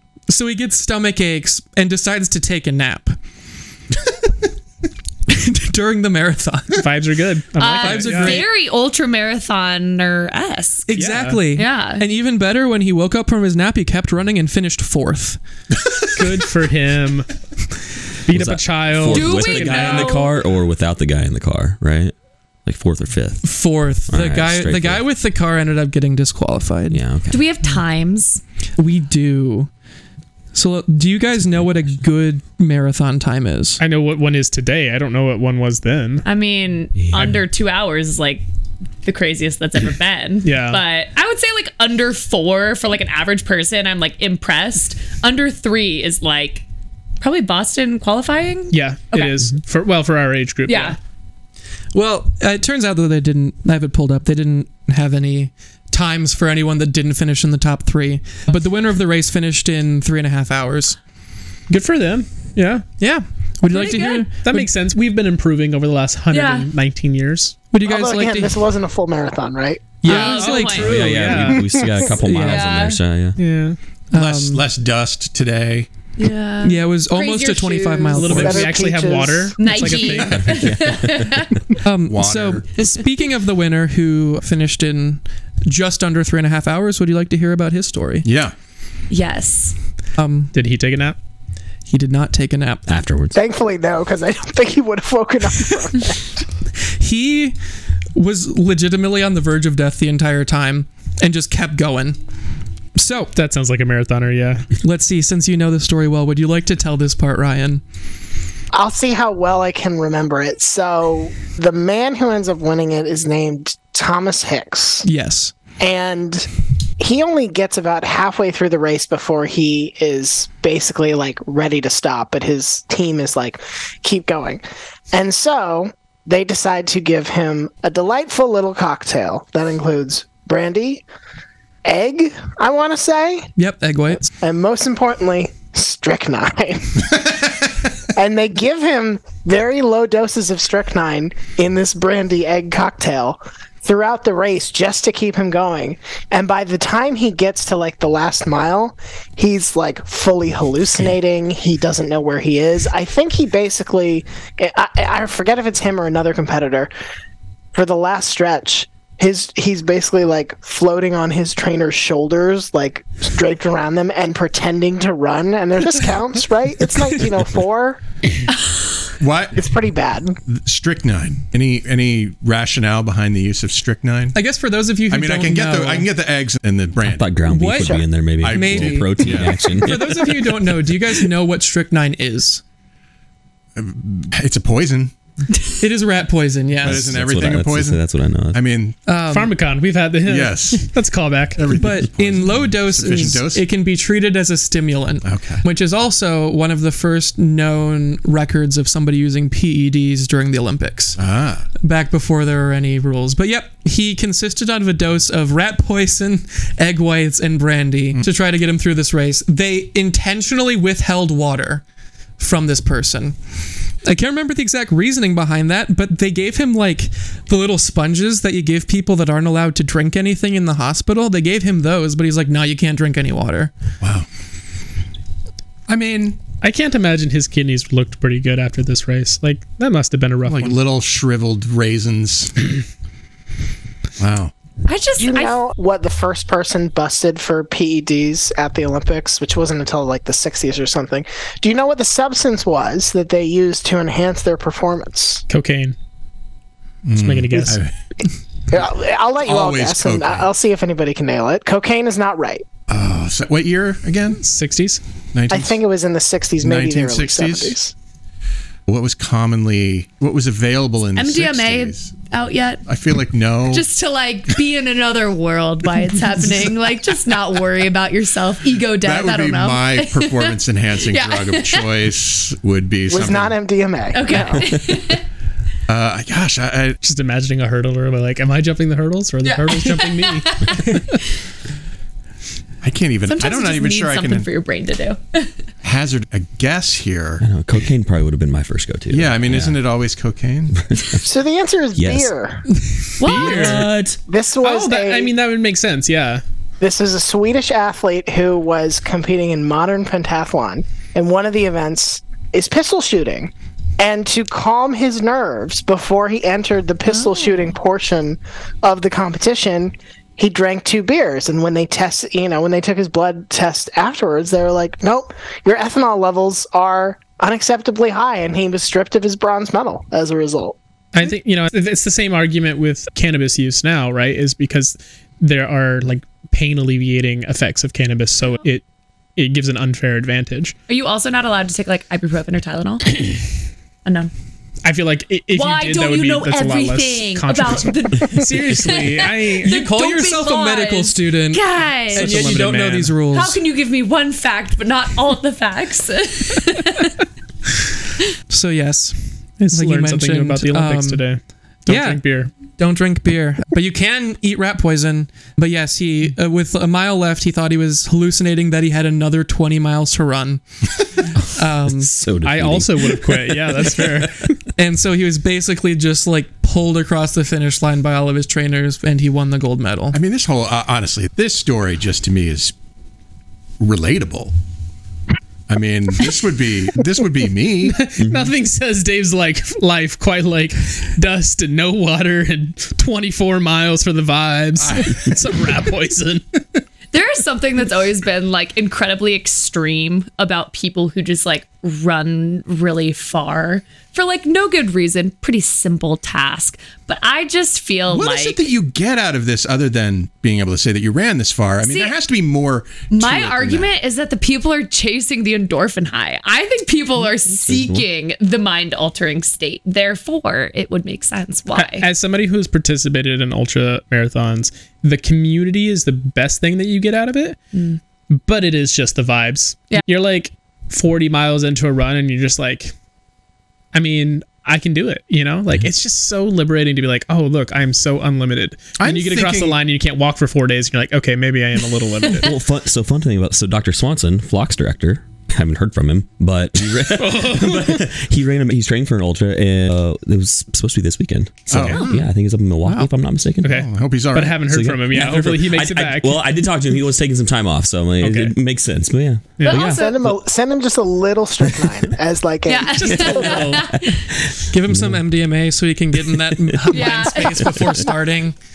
so he gets stomach aches and decides to take a nap during the marathon. Vibes are good. I'm uh, Vibes are great. very ultra marathoner esque. Exactly. Yeah. And even better, when he woke up from his nap, he kept running and finished fourth. good for him. Beat up a child. Fourth Do with we the guy in know- the car or without the guy in the car, right? Like fourth or fifth. Fourth. All the right, guy. The straight guy fourth. with the car ended up getting disqualified. Yeah, okay. Do we have times? We do. So, do you guys know what a good marathon time is? I know what one is today. I don't know what one was then. I mean, under two hours is like the craziest that's ever been. Yeah. But I would say like under four for like an average person, I'm like impressed. Under three is like probably Boston qualifying. Yeah, Okay. it is. For well, for our age group. Yeah. Well, uh, it turns out that they didn't. I have it pulled up. They didn't have any times for anyone that didn't finish in the top three. But the winner of the race finished in three and a half hours. Good for them. Yeah. Yeah. Would you like to Pretty hear? good. That makes sense. We've been improving over the last 119 years. Would you guys Although like again, to? this wasn't a full marathon, right? Yeah, Oh, it's good like point. Yeah, yeah, we- we still got a couple miles on there, so, yeah. yeah. Less less dust today. Yeah. Yeah, it was almost a 25 mile A little bit. We actually have water. It's like Nike. a thing. Um, Water. So, speaking of the winner who finished in just under three and a half hours, would you like to hear about his story? Yeah. Yes. Um, Did he take a nap? He did not take a nap. Afterwards. Thankfully, no, because I don't think he would have woken up. From that. He was legitimately on the verge of death the entire time and just kept going. So, That sounds like a marathoner, yeah. let's see. Since you know the story well, would you like to tell this part, Ryan? I'll see how well I can remember it. So, the man who ends up winning it is named Thomas Hicks. Yes. and he only gets about halfway through the race before he is basically like ready to stop but his team is like keep going and so they decide to give him a delightful little cocktail that includes brandy egg i want to say Yep, egg whites. and most importantly strychnine and they give him very low doses of strychnine in this brandy egg cocktail throughout the race just to keep him going. And by the time he gets to like the last mile, he's like fully hallucinating. He doesn't know where he is. I think he basically, I, I I forget if it's him or another competitor, for the last stretch. His, he's basically like floating on his trainer's shoulders, like draped around them, and pretending to run. And there's discounts, right? It's 1904. Why It's pretty bad. strychnine? Any any rationale behind the use of strychnine? I guess for those of you who I mean, I don't can get know, the I can get the eggs and the brand. Thought ground beef What? would be in there, maybe. I- A little Maybe. protein Yeah. action. For those of you who don't know, do you guys know what strychnine is? It's a poison. It is rat poison, yes. But isn't That's everything what I- a poison? That's, that's what I know. I mean, Um, Pharmacon, we've had the Yes. That's a callback. but in low doses, Sufficient dose? it can be treated as a stimulant, Okay. which is also one of the first known records of somebody using PEDs during the Olympics, ah, back before there were any rules. But yep, he consisted out of a dose of rat poison, egg whites, and brandy Hmm. to try to get him through this race. They intentionally withheld water from this person. I can't remember the exact reasoning behind that, but they gave him like the little sponges that you give people that aren't allowed to drink anything in the hospital. They gave him those, but he's like, no, you can't drink any water. wow. I mean, I can't imagine his kidneys looked pretty good after this race. Like that must have been a rough Like one. little shriveled raisins. wow. I just, Do you I, know what the first person busted for PEDs at the Olympics, which wasn't until like the 60s or something? Do you know what the substance was that they used to enhance their performance? Cocaine. Just making a guess. Mm. I- Here, I'll, I'll let you Always all guess, and I- cocaine. I'll see if anybody can nail it. Cocaine is not right. oh, so what year again? 60s. 19, I think it was in the 60s, maybe the early 1960s? 70s. what was commonly what was available in the MDMA 60s? out yet? I feel like no. Just to like be in another world while it's happening. Like, just not worry about yourself. Ego that death. would I don't be know. my performance enhancing Yeah. drug of choice. Would be It was something. not MDMA. okay. uh, gosh, I, I Just imagining a hurdler, but like, am I jumping the hurdles or are the hurdles jumping me? I can't even. Sometimes I'm you not just even need sure I something can for your brain to do. hazard a guess here. I know, cocaine probably would have been my first go to. Yeah, I mean, isn't it always cocaine? So the answer is Yes. beer. What? This was oh, that, a- I mean, that would make sense. Yeah. This is a Swedish athlete who was competing in modern pentathlon, and one of the events is pistol shooting. And to calm his nerves before he entered the pistol shooting portion of the competition, he drank two beers. And when they test, you know, when they took his blood test afterwards, they were like, "Nope, your ethanol levels are unacceptably high," and he was stripped of his bronze medal as a result. I think you know it's the same argument with cannabis use now, right? Is because there are like pain alleviating effects of cannabis, so it it gives an unfair advantage. Are you also not allowed to take like ibuprofen or Tylenol? Unknown. I feel like i- if Why you did, that don't would you be know that's a lot everything less about controversial. the Seriously, I The you call doping yourself a laws. medical student, guys? and Such a yet you limited don't know man. these rules. How can you give me one fact but not all of the facts? so, yes, just like you learned something new about the mentioned, Olympics um, today. Don't yeah. drink beer. don't drink beer, but you can eat rat poison. But yes, he, uh, with a mile left, he thought he was hallucinating that he had another 20 miles to run. So I defeating. also would have quit. Yeah, that's fair. And so he was basically just like pulled across the finish line by all of his trainers, and he won the gold medal. I mean, this whole uh, honestly, this story just to me is relatable. I mean, this would be this would be me. Nothing says Dave's like life quite like dust and no water and 24 miles for the vibes. Some rat poison. There is something that's always been like incredibly extreme about people who just like run really far for like no good reason, pretty simple task. But I just feel What like is it that you get out of this other than being able to say that you ran this far? I mean, See, there has to be more. my argument is that the people are chasing the endorphin high. I think people are seeking the mind altering state. Therefore, it would make sense why. As somebody who's participated in ultra marathons, the community is the best thing that you get out of it, Mm. but it is just the vibes. Yeah. You're like 40 miles into a run and you're just like, I mean, I can do it, you know? Like it's just so liberating to be like, oh look, I'm so unlimited. I'm And you get across the thinking- line and you can't walk for four days and you're like, okay, maybe I am a little limited. well, fun, so fun thing about so Dr. Swanson, Flock's director. Haven't heard from him, but he ran. but he ran. He's training for an ultra, and uh, it was supposed to be this weekend. So Oh. yeah, I think he's up in Milwaukee, if I'm not mistaken. Okay, I hope he's all But right. I haven't heard from him. Yeah, haven't heard hopefully from- he makes it I- I- back. well, I did talk to him. He was taking some time off, so I'm like, it- it, makes sense. But yeah, But yeah. send him a, send him just a little strychnine as like a Give him some MDMA so he can get in that Yeah. mind space before starting.